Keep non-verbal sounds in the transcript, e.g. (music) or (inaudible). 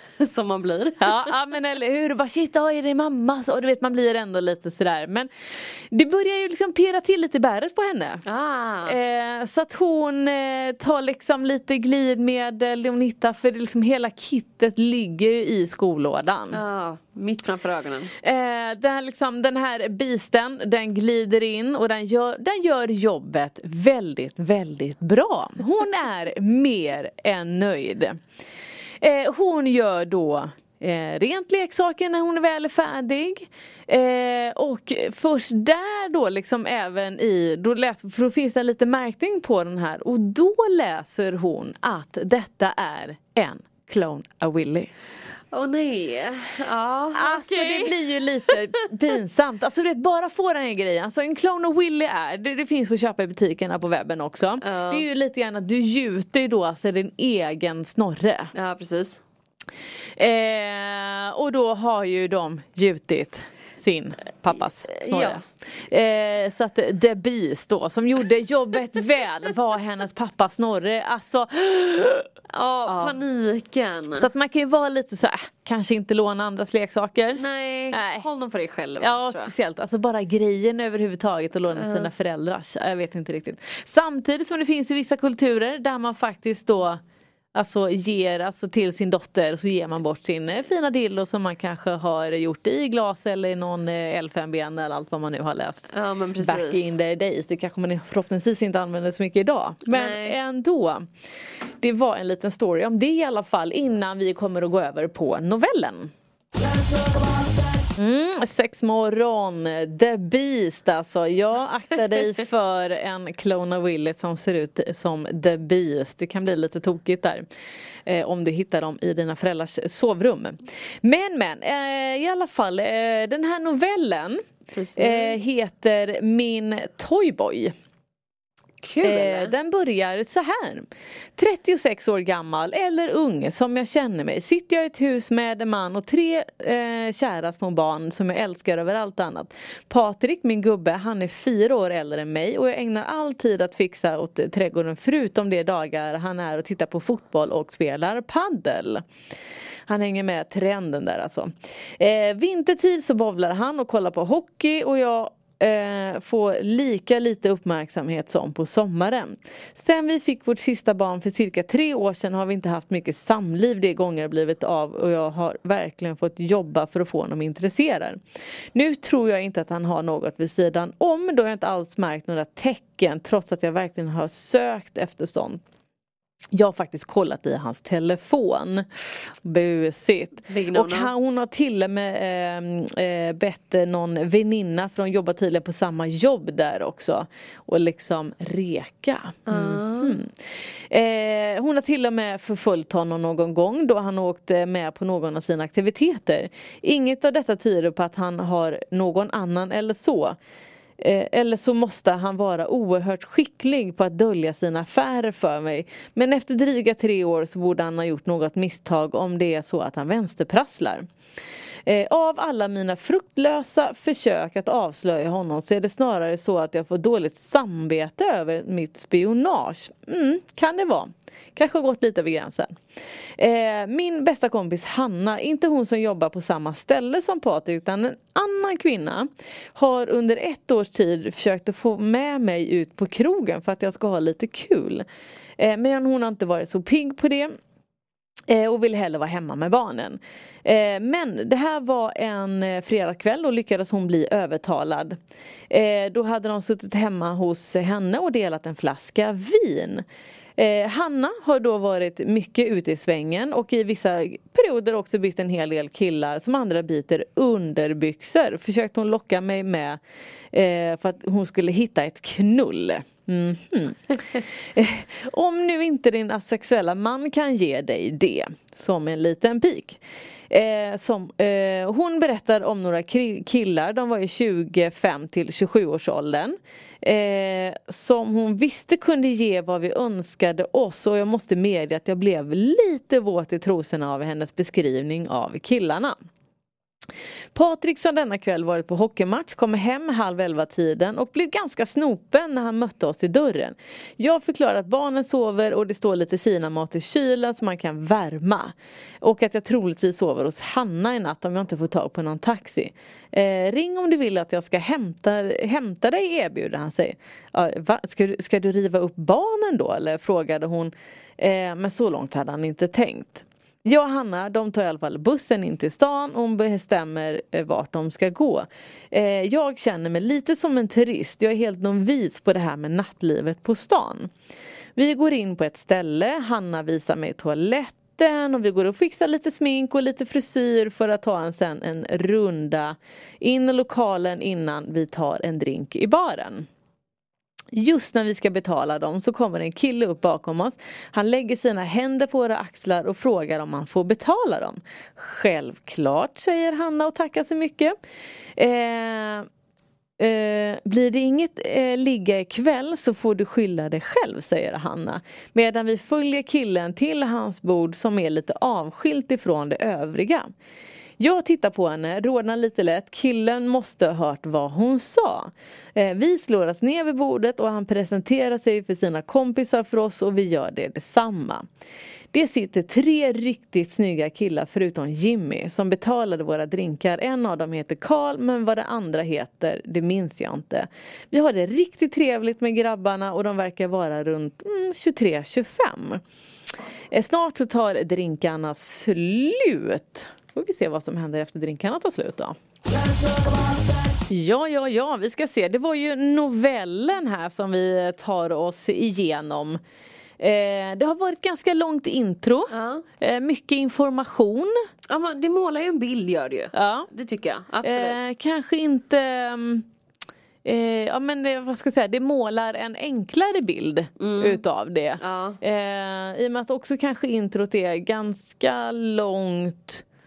(laughs) Som man blir. Ja, men eller hur, bara shit, ja, är det mamma? Så, du vet man blir ändå lite sådär. Men det börjar ju liksom pirra till lite i bäret på henne. Ah. Eh, så att hon eh, tar liksom lite glidmedel, hon hittar för det liksom hela kittet ligger i skolådan. Ja, mitt framför ögonen. Eh, den, här liksom, den här bisten den glider in och den gör, den gör jobbet väldigt, väldigt bra. Hon är mer än nöjd. Eh, hon gör då Eh, rent leksaker när hon är väl är färdig. Eh, och först där då liksom även i, då läs, för då finns det lite märkning på den här och då läser hon att detta är en Clone a Willy. Åh nej. Ja, Alltså okej. det blir ju lite pinsamt. Alltså du vet bara få den här grejen. Alltså en Clone of Willy är, det, det finns att köpa i butikerna på webben också. Ja. Det är ju lite grann att du gjuter ju då alltså din egen snorre. Ja, precis. Eh, och då har ju de gjutit sin pappas snorre. Eh, så att The Beast då som gjorde jobbet (laughs) väl var hennes pappas snorre. Alltså Ja, paniken. så att man kan ju vara lite så här, kanske inte låna andras leksaker. Nej, Nej. håll dem för dig själv. Ja speciellt, alltså bara grejen överhuvudtaget att låna sina föräldrars, jag vet inte riktigt. Samtidigt som det finns i vissa kulturer där man faktiskt då Alltså ger alltså till sin dotter så ger man bort sin eh, fina dildo som man kanske har gjort i glas eller i någon eh, elfenben eller allt vad man nu har läst. Ja, men precis. Back in the days, det kanske man förhoppningsvis inte använder så mycket idag. Men Nej. ändå. Det var en liten story om det i alla fall innan vi kommer att gå över på novellen. Mm, sex morgon, The Beast alltså. Jag aktar dig (laughs) för en Clone of Willy som ser ut som The Beast. Det kan bli lite tokigt där. Eh, om du hittar dem i dina föräldrars sovrum. Men men, eh, i alla fall. Eh, den här novellen eh, heter Min Toyboy. Kul. Eh, den börjar så här. 36 år gammal eller ung som jag känner mig. Sitter jag i ett hus med en man och tre eh, kära små barn som jag älskar över allt annat. Patrik, min gubbe, han är fyra år äldre än mig och jag ägnar all tid att fixa åt trädgården förutom de dagar han är och tittar på fotboll och spelar paddel. Han hänger med trenden där alltså. Eh, vintertid så bowlar han och kollar på hockey och jag eh, få lika lite uppmärksamhet som på sommaren. Sen vi fick vårt sista barn för cirka tre år sedan har vi inte haft mycket samliv de gånger det blivit av och jag har verkligen fått jobba för att få honom intresserad. Nu tror jag inte att han har något vid sidan om då jag inte alls märkt några tecken trots att jag verkligen har sökt efter sånt. Jag har faktiskt kollat i hans telefon. Busigt. Och hon har till och med eh, bett eh, någon väninna för hon jobbar tydligen på samma jobb där också. Och liksom reka. Mhm. Eh, hon har till och med förföljt honom någon gång då han åkte med på någon av sina aktiviteter. Inget av detta tyder på att han har någon annan eller så. Eh, eller så måste han vara oerhört skicklig på att dölja sina affärer för mig. Men efter dryga tre år så borde han ha gjort något misstag om det är så att han vänsterprasslar. Eh, Av alla mina fruktlösa försök att avslöja honom så är det snarare så att jag får dåligt samvete över mitt spionage. Mm, kan det vara. Kanske har gått lite över gränsen. Eh, min bästa kompis Hanna, inte hon som jobbar på samma ställe som Patrik utan en annan kvinna har under ett års tid försökt att få med mig ut på krogen för att jag ska ha lite kul. Eh, men hon har inte varit så pigg på det. Eh, och vill hellre vara hemma med barnen. Eh, men det här var en eh, fredagkväll och lyckades hon bli övertalad. Då hade de suttit hemma hos henne och delat en flaska vin. Hanna har då varit mycket ute i svängen och i vissa perioder också bytt en hel del killar som andra byter underbyxor. Försökte hon locka mig med för att hon skulle hitta ett knull. Mm -hmm. (laughs) Om nu inte din asexuella man kan ge dig det som en liten pik. Eh, som, eh, hon berättar om några killar, de var i 25 till 27 års åldern. Eh, som hon visste kunde ge vad vi önskade oss och jag måste medge att jag blev lite våt i trosorna av hennes beskrivning av killarna. Patrik som denna kväll varit på hockeymatch kommer hem halv elva tiden och blev ganska snopen när han mötte oss i dörren. Jag förklarar att barnen sover och det står lite kinamat i kylen som man kan värma. Och att jag troligtvis sover hos Hanna i natt om jag inte får tag på någon taxi. Eh, ring om du vill att jag ska hämta, hämta dig erbjuder han sig. Ja, va? Ska, du, ska du riva upp barnen då eller frågade hon. Eh, men så långt hade han inte tänkt. Jag och Hanna de tar i alla fall bussen in till stan och hon bestämmer eh, vart de ska gå. Eh, jag känner mig lite som en turist. Jag är helt novis på det här med nattlivet på stan. Vi går in på ett ställe, Hanna visar mig toaletten och vi går och fixar lite smink och lite frisyr för att ta en, sen en runda in i lokalen innan vi tar en drink i baren. Just när vi ska betala dem så kommer en kille upp bakom oss. Han lägger sina händer på våra axlar och frågar om han får betala dem. Självklart, säger Hanna och tackar så mycket. Eh, eh, blir det inget eh, ligga ikväll så får du skylla dig själv, säger Hanna. Medan vi följer killen till hans bord som är lite avskilt ifrån det övriga. Jag tittar på henne, rodnar lite lätt. Killen måste ha hört vad hon sa. Eh, vi slår oss ner vid bordet och han presenterar sig för sina kompisar för oss och vi gör det detsamma. Det sitter tre riktigt snygga killar förutom Jimmy som betalade våra drinkar. En av dem heter Karl men vad det andra heter det minns jag inte. Vi har det riktigt trevligt med grabbarna och de verkar vara runt mm, 23-25. Eh, snart så tar drinkarna slut. Får vi se vad som händer efter drinkarna tar slut då. Ja, ja, ja, vi ska se. Det var ju novellen här som vi tar oss igenom. Eh, det har varit ganska långt intro. Ja. Eh, mycket information. Ja, men det målar ju en bild gör det ju. Ja. Det tycker jag, absolut. Eh, kanske inte mm, ja men vad ska jag säga, det målar en enklare bild utav det. Ja. I och med att också kanske introt är ganska långt